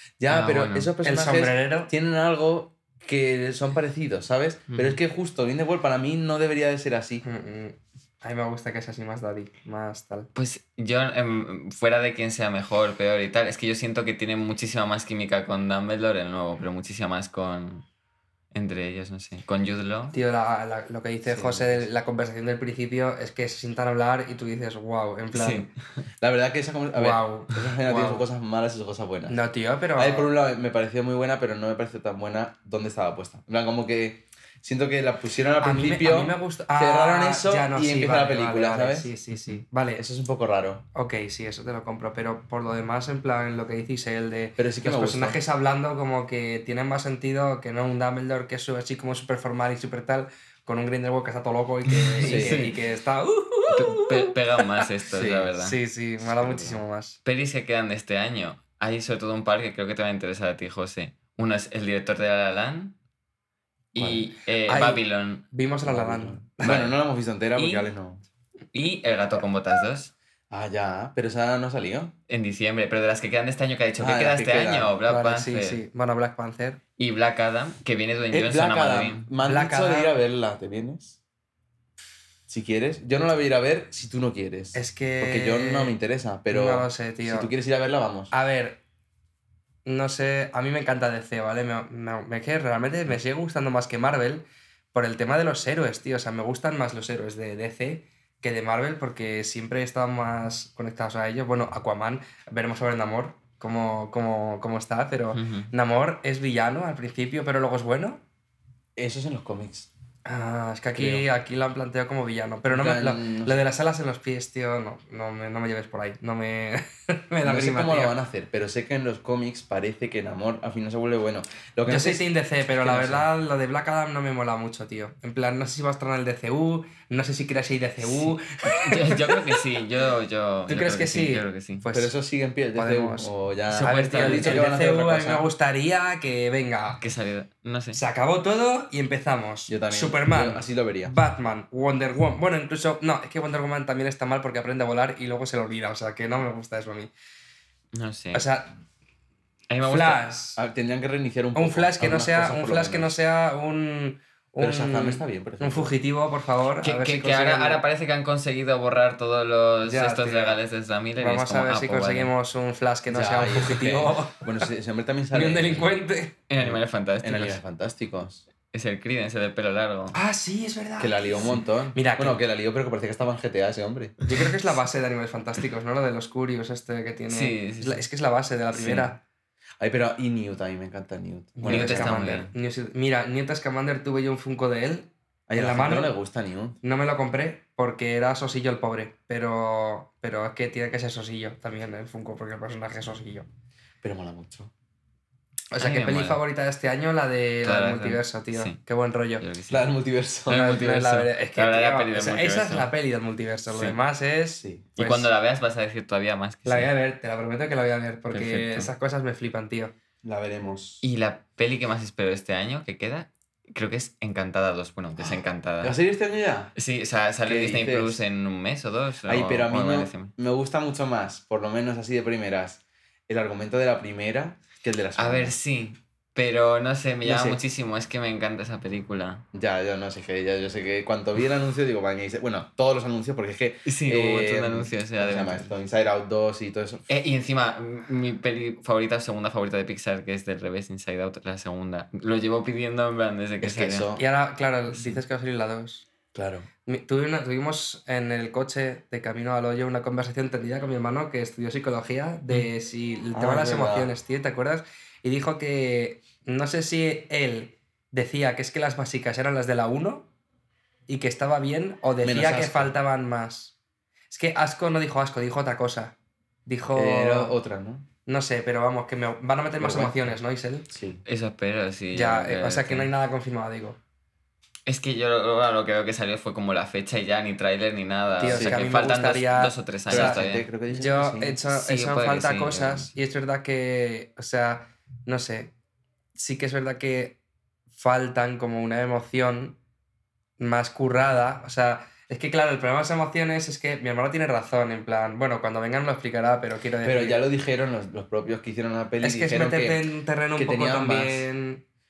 Ya, Ah, pero bueno. esos el personajes sombrerero... tienen algo que son parecidos, ¿sabes? Mm. Pero es que justo Grindelwald para mí no debería de ser así. Mm, mm. A mí me gusta que es así más daddy, más tal. Pues yo, em, fuera de quién sea mejor, peor y tal, es que yo siento que tiene muchísima más química con Dumbledore, el nuevo, pero muchísima más con. entre ellos, no sé. Con Jude Law. Tío, la- la- lo que dice Sí. José de la conversación del principio es que se sientan a hablar y tú dices, wow, en plan, Sí. La verdad que esa... como- A ver, wow. esa escena tiene sus Guau. cosas malas y sus cosas buenas. No, tío, pero... A mí, por un lado, me pareció muy buena, pero no me pareció tan buena donde estaba puesta. En plan, como que siento que la pusieron al A mí me- principio. a mí me gusta- cerraron Ah, eso ya no, y sí, empieza vale, la película, vale, vale, ¿sabes? Sí, sí, sí. Vale, Eso es un poco raro. Ok, sí, eso te lo compro, pero por lo demás, en plan, lo que dice el de Pero sí que los me gusta. personajes hablando como que tienen más sentido que no un Dumbledore que es así como súper formal y súper tal, con un Grindelwald que está todo loco y que, y Sí. que- y que está... "Uh, uh". Pe- pegan más estos, Sí, la verdad. Sí, sí, me mola muchísimo más. Pelis que quedan de este año. Hay sobre todo un par que creo que te va a interesar a ti, José. Uno es el director de La La Land y eh, Ay. Babylon Vimos la lavanda. Bueno, no la hemos visto entera porque Y- Alex no. y El gato con botas 2 Ah, ya, pero esa no salió. en diciembre. Pero de las que quedan de este año que ha dicho, ¿qué Ah, queda las que este quedan. año? Black Vale, sí, Panther sí. Bueno, Black Panther. y Black Adam, que viene Dwayne Es Johnson Black a Madrid. Adam. Me han Black dicho de Adam. ir a verla, ¿te vienes? Si quieres. Yo no la voy a ir a ver si tú no quieres. Es que... Porque yo no me interesa, pero No lo sé, tío. Ah. si tú quieres ir a verla, vamos. A ver, no sé, a mí me encanta DC, ¿vale? Me, me, me- que realmente me sigue gustando más que Marvel por el tema de los héroes, tío. O sea, me gustan más los héroes de DC que de Marvel porque siempre he estado más conectados a ellos. Bueno, Aquaman, veremos a ver Namor cómo, cómo, cómo está, pero Ujú. Namor es villano al principio, pero luego es bueno. Eso es en los cómics. Ah, es que aquí, Creo. aquí lo han planteado como villano. Pero no me, En lo, plan, no lo sé. de las alas en los pies, tío, no, no, me, no me lleves por ahí. No me, me da no sé grima, cómo tío. lo van a hacer, pero sé que en los cómics parece que Namor al final se vuelve bueno. Lo que Yo no sé soy Team es- DC, pero que la no sé. verdad lo de Black Adam no me mola mucho, tío. En plan, no sé si va a estar en el DCU, no sé si crees que hay DCU. Yo, yo creo que sí, yo, yo. ¿Tú yo crees creo que sí? Yo creo que sí. Pues, pero eso sigue en pie el DCU. podemos- O ya. a ver, tío, han el, dicho el que DCU a mí me gustaría que venga. Que salió. No sé. Se acabó todo y empezamos. Yo también. Superman, Yo así lo vería. Batman, Wonder Woman. Bueno, incluso. No, es que Wonder Woman también está mal porque aprende a volar y luego se lo olvida. O sea, que no me gusta eso a mí. No sé. O sea, a mí me gusta. Flash. Ah, Tendrían que reiniciar un poco. Un Flash que no algunas sea. cosas, Un por lo Flash que no menos. sea un. Pero un- Shazam está bien, por Un ejemplo. fugitivo, por favor. Que, a ver que- si que ahora, consiguen- ahora parece que han conseguido borrar todos los Ya, estos tío. legales de Sam Miller. y es Vamos como, a ver ah, si pues vale. conseguimos un flash que no Ya, sea un y es que- fugitivo Bueno, ese ese hombre también sale. ni un delincuente. En Animales En Fantásticos. Animales Fantásticos. Es el Creedence, el del pelo largo. Ah, sí, es verdad. Que la lió un montón. Mira, bueno, que- que... la lió, pero que parecía que estaba en GTA ese hombre. Yo creo que es la base de Animales Fantásticos, ¿no? Lo de los Curios este que tiene. Sí, sí, es, la- sí. es que es la base de la primera. Ay, pero. Y Newt, a mí me encanta Newt. Bueno, Newt es está muy Scamander. Newt- mira, Newt Scamander tuve yo un Funko de él Ay, a en la, la gente no mano. le gusta ni un. No me lo compré porque era sosillo el pobre, pero, pero es que tiene que ser sosillo también el Funko porque el personaje es sosillo. Pero mola mucho. O sea, A mí que me peli mola. favorita de este año, la de Toda la la del razón. multiverso, tío. Sí. Qué buen rollo. Yo creo que sí. La del multiverso. La- del No, no, multiverso. la verdad- es que, La verdad, tío, la peli del o sea, Esa multiverso. es la peli del multiverso. Lo Sí. demás es. Sí. Y pues, cuando la veas vas a decir todavía más que La sí. voy a ver, te la prometo que la voy a ver, porque Perfecto. esas cosas me flipan, tío. La veremos. Y la peli que más espero este año, que queda, creo que es Encantada 2. Bueno, ¿La desencantada. serie este año ya? Sí, o sea, sale ¿Qué Disney dices? Plus en un mes o dos. Ay, o- pero a mí o algo no- así. me gusta mucho más, por lo menos así de primeras, el argumento de la primera que el de la A segunda. ver, sí. Pero no sé, me No llama sé. muchísimo. Es que me encanta esa película. Ya, yo no sé qué, ya yo sé que cuando vi el anuncio digo, vaya, dice, bueno, todos los anuncios, porque es que... Sí, eh, hubo un montón de anuncios. ¿cómo Era se de llama esto? Inside Out 2 y todo eso. Eh, y encima, m- mi peli favorita, segunda favorita de Pixar, que es del revés, Inside Out, la segunda. Lo llevo pidiendo en plan desde que Es que salió. eso... Y ahora, claro, dices que va a salir la 2. Claro. Mi- tuve una- tuvimos en el coche de camino al hoyo una conversación tendida con mi hermano que estudió psicología de si el Ah, tema de las verdad. emociones, tío, ¿te acuerdas? Y dijo que no sé si él decía que es que las básicas eran las de la 1 y que estaba bien o Menos decía que asco. faltaban más. Es que asco no dijo asco, dijo otra cosa. Dijo Era Oh. otra, ¿no? no sé, pero vamos, que me van a meter más Vergüenza. emociones, ¿no, Isel? Sí. Eso espero, sí. yo Ya, creo eh, o sea que no hay sí. nada confirmado, digo. Es que yo lo, lo- lo que veo que salió fue como la fecha y ya, ni tráiler ni nada. Tío, o es sea que a que, mí me faltan dos- gustaría- dos, o tres años sea, todavía. creo que dicen Yo que sí. he hecho, Sí, he hecho en puede que falta sí, cosas y es verdad que, o sea, no sé, sí que es verdad que faltan como una emoción más currada, o sea, es que claro, el problema de las emociones es que mi hermano tiene razón, en plan, bueno, cuando vengan lo explicará, pero quiero decir, Pero ya lo dijeron los, los propios que hicieron la peli. es que es dijeron meterte en un terreno que un poco tenían más. también...